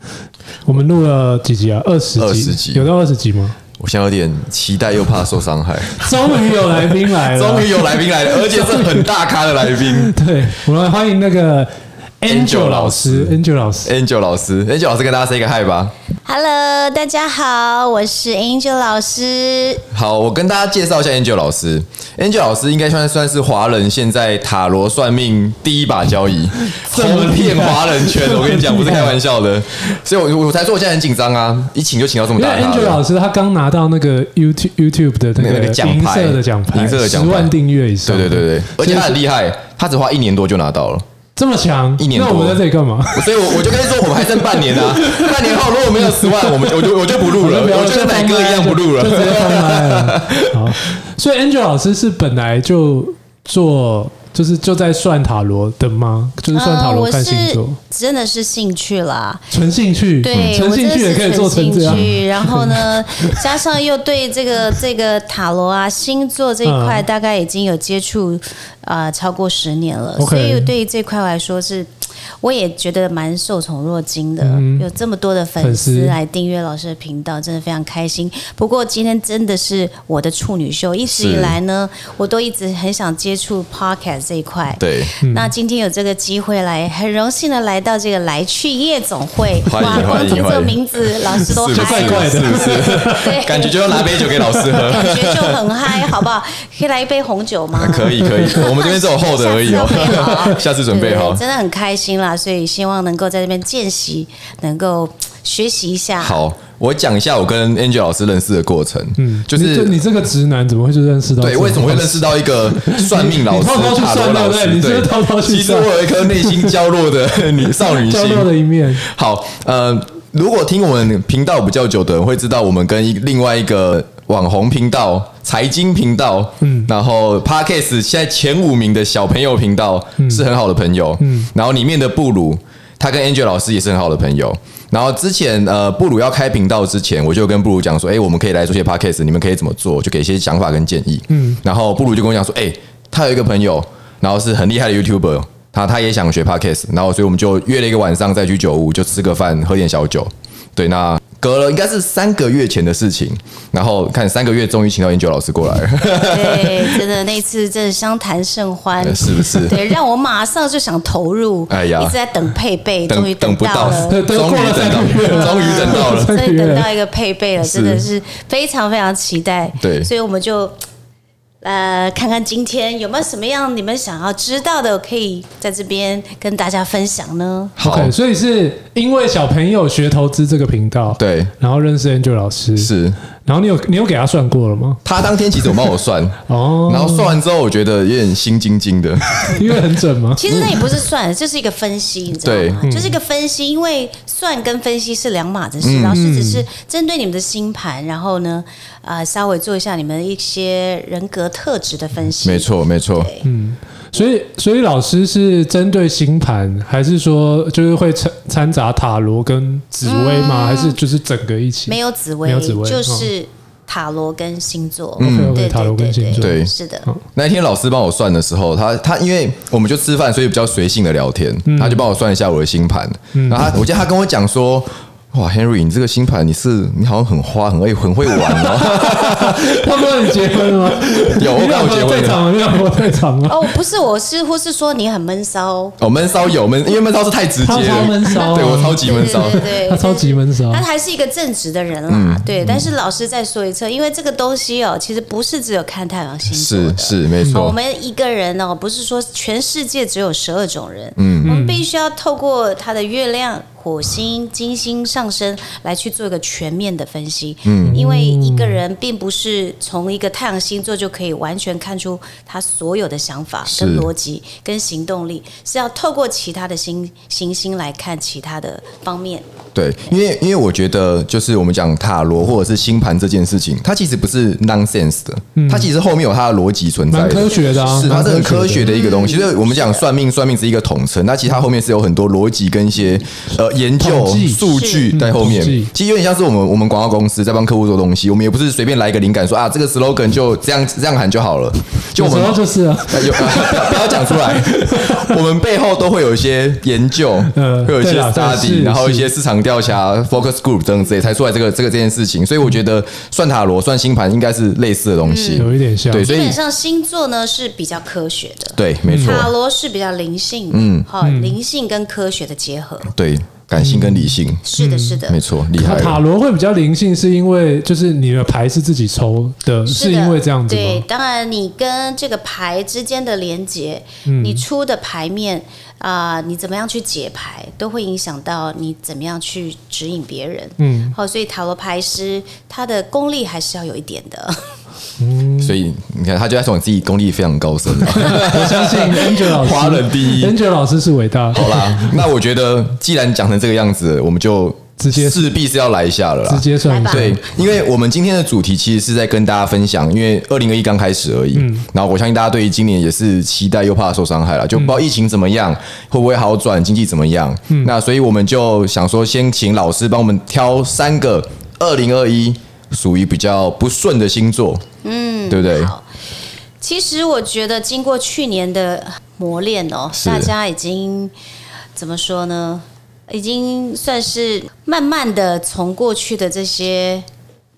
我们录了几集啊？二十集， 20集有到二十集吗？我现在有点期待，又怕受 伤害。终于有来宾来了， 终于有来宾来了，而且是很大咖的来宾对，我们来欢迎那个 Angel Angel 老老师师哎，Angel 老师。 ，Angel 老师。Angel 老师跟大家 say 个 hi 吧。 Hello，大家好，我是 Angel 老师。好，我跟大家介绍一下 Angel 老师。Angel 老师应该算算是华人现在塔罗算命第一把 交椅，这么厉害红遍华人 圈。我跟你讲，不是开玩笑的。所以我，我才说我现在很紧张啊，一请就请到这么因为大咖 Angel 老的。师他刚拿到那个 YouTube YouTube 的那那个个奖银牌色的奖牌，银色的奖牌十万订阅以上，对对对对，而所且他以很厉害，他只花一年多就拿到了。这么强，一年那我们多在这里干嘛？所以我，我就跟你说，我们还剩半年啊，半年后如果没有十万，我们就我就我就不录了，不要我就跟奶哥一样不录就直接了。放开了。 好，所以 Angel 老师是本来就做，就是就在算塔罗的吗？就是算塔呃罗我看星是座，真的是兴趣啦，纯兴趣，嗯对，纯我真兴的趣也是可以做纯成兴这样。趣。然后呢， 加上又对这个这个塔罗啊、星座这一块，嗯大概已经有接触呃超过十年了， OK 所以对于这块来说是。我也觉得蛮受宠若惊的，嗯有这么多的粉粉丝丝来订阅老师的频道，真的非常开心。不过今天真的是我的处女秀，一直以是来呢，我都一直很想接触 podcast 这一块，对，那今天有这个机会来，很荣幸的来到这个来去夜总会， 欢迎哇，光欢迎听这个欢迎名字，老师 都是不嗨是怪怪的是不是？对，感觉就要拿杯酒给老师喝。感觉就很嗨，好不好？可以来一杯红酒吗？可以可以，我们这边只有厚的而已哦下次要备好，啊 下次准备对对好对。真的很开心啦，所以希望能够在这边见习，能够学习一下。，好，我讲一下我跟 Angel 老师认识的过程。嗯，就你这是你这个直男怎么会就认识到这对，种东西？为什么会认识到一个算命老师你偷偷去、塔算罗老对不对师？你是不是偷偷去其实算我有一颗内心娇弱的女 少女角心落，的一面？好，呃，如果听我们频道比较久的人会知道，我们跟一另外一个网红频道、财经频道，嗯，然后 Parkes 现在前五名的小朋友频道、是很好的朋友，嗯，然后里面的布鲁，他跟 Angel 老师也是很好的朋友。然后之前呃，布鲁要开频道之前，我就跟布鲁讲说，哎，我们可以来做些 podcast，你们可以怎么做，就给一些想法跟建议。嗯，然后布鲁就跟我讲说，哎，他有一个朋友，然后是很厉害的 YouTuber，他他也想学 podcast，然后所以我们就约了一个晚上再去酒屋，就吃个饭，喝点小酒。对，那隔了应该是三个月前的事情，然后看三个月终于请到研究老师过来了，对，真的那次真的相谈甚欢， 是不是？对，让我马上就想投入，哎呀一直在等配备，终于等等不到，到了。终于对过了等三到个月，了终于等 到 了。所以等到一个配备了，是真的是非常非常期待。对所以我们就呃看看今天有没有什么样你们想要知道的，可以在这边跟大家分享呢。好 OK，，所以是因为小朋友学投资这个频道，，对，然后认识 Angel 老师，，是然后你有你有给他算过了吗？他当天其实有帮我算，哦，然后算完之后，我觉得有点心惊惊的，因为很准吗？其实那也不是算，嗯这是一个分析，你知道吗？就是一个分析，因为算跟分析是两码子嗯事。老师只是针对你们的星盘，然后呢，呃，稍微做一下你们一些人格特质的分析。没错，没错。所以，所以老师是针对星盘，还是说就是会掺掺杂塔罗跟紫薇吗？还是就是整个一起？嗯没有紫薇，没有紫薇哦就是塔罗跟星座。 OK，OK，对对塔罗跟对星座嗯对嗯是的。那一天老师帮我算的时候，他他因为我们就吃饭，所以比较随性的聊天，他就帮我算一下我的星盘。然后他我记得他跟我讲说。哇，Henry，你这个星盘你是你好像很花，很会很会玩哦。他们让你结婚吗？ 有我你老看我婆结婚在场了。吗？你老婆在场吗？哦，不是，我是或是说你很闷骚，哦，闷骚有闷，因为闷骚是太直接他超闷了。骚啊，对我超级闷骚对，对 对，他超级闷骚嗯他还是一个正直的人啦，对。但是老师再说一次，因为这个东西哦，其实不是只有看太阳星座是的。是没哦我错，们一个人哦，不是说全世界只有十二种人，嗯我们必须要透过他的月亮、火星、金星上升来去做一个全面的分析，嗯，因为一个人并不是从一个太阳星座就可以完全看出他所有的想法、是跟逻辑、跟行动力，是要透过其他的星行星来看其他的方面，对，因为因为我觉得就是我们讲塔罗或者是星盘这件事情，它其实不是 nonsense 的，它其实后面有它的逻辑存在嗯蛮的，科学的嗯啊，是，它蛮是很科学的一个东西。所以我们讲算命，算命是一个统称，那其实它后面是有很多逻辑跟一些呃研究统计数据是在后面嗯统计。其实有点像是我们我们广告公司在帮客户做东西，我们也不是随便来一个灵感说啊，这个 slogan 就这样这样喊就好了。就我 们有时候就是啊呃有不要讲出 来，我们背后都会有一些研究，嗯会有一些对啦对 study，是然后一是些市场调查、focus group 等等之类才出来这个这个这件事情。所以我觉得算塔罗、算星盘应该是类似的东西。嗯有一点像，嗯对，所基以本上星座呢是比较科学的，对，没错，塔罗是比较灵性的，嗯，好，灵性跟科学的结合，对，感性跟理性，嗯是的，是的，没错，厉害那塔了。罗会比较灵性，是因为就是你的牌是自己抽的，是的因为这样子对吗，？当然你跟这个牌之间的连接，嗯你出的牌面啊、你怎么样去解牌，都会影响到你怎么样去指引别人。嗯，好、所以塔罗牌师他的功力还是要有一点的。所以你看，他就在说你自己功力非常高深 嘛。我相 信 Angel 老师，华人第一 Angel 老师是伟大的，好啦，那我觉得既然讲成这个样子，我们就直接势必是要来一下了直啦。接算一来下吧，对，因为我们今天的主题其实是在跟大家分享，因为二零二一刚开始而已，然后我相信大家对于今年也是期待又怕受伤害了，就不知道疫情怎么样，会不会好转，经济怎么样。那所以我们就想说，先请老师帮我们挑三个二零二一属于比较不顺的星座，嗯，对不对？好其实我觉得经过去年的磨练哦，是大家已经怎么说呢？已经算是慢慢的从过去的这些，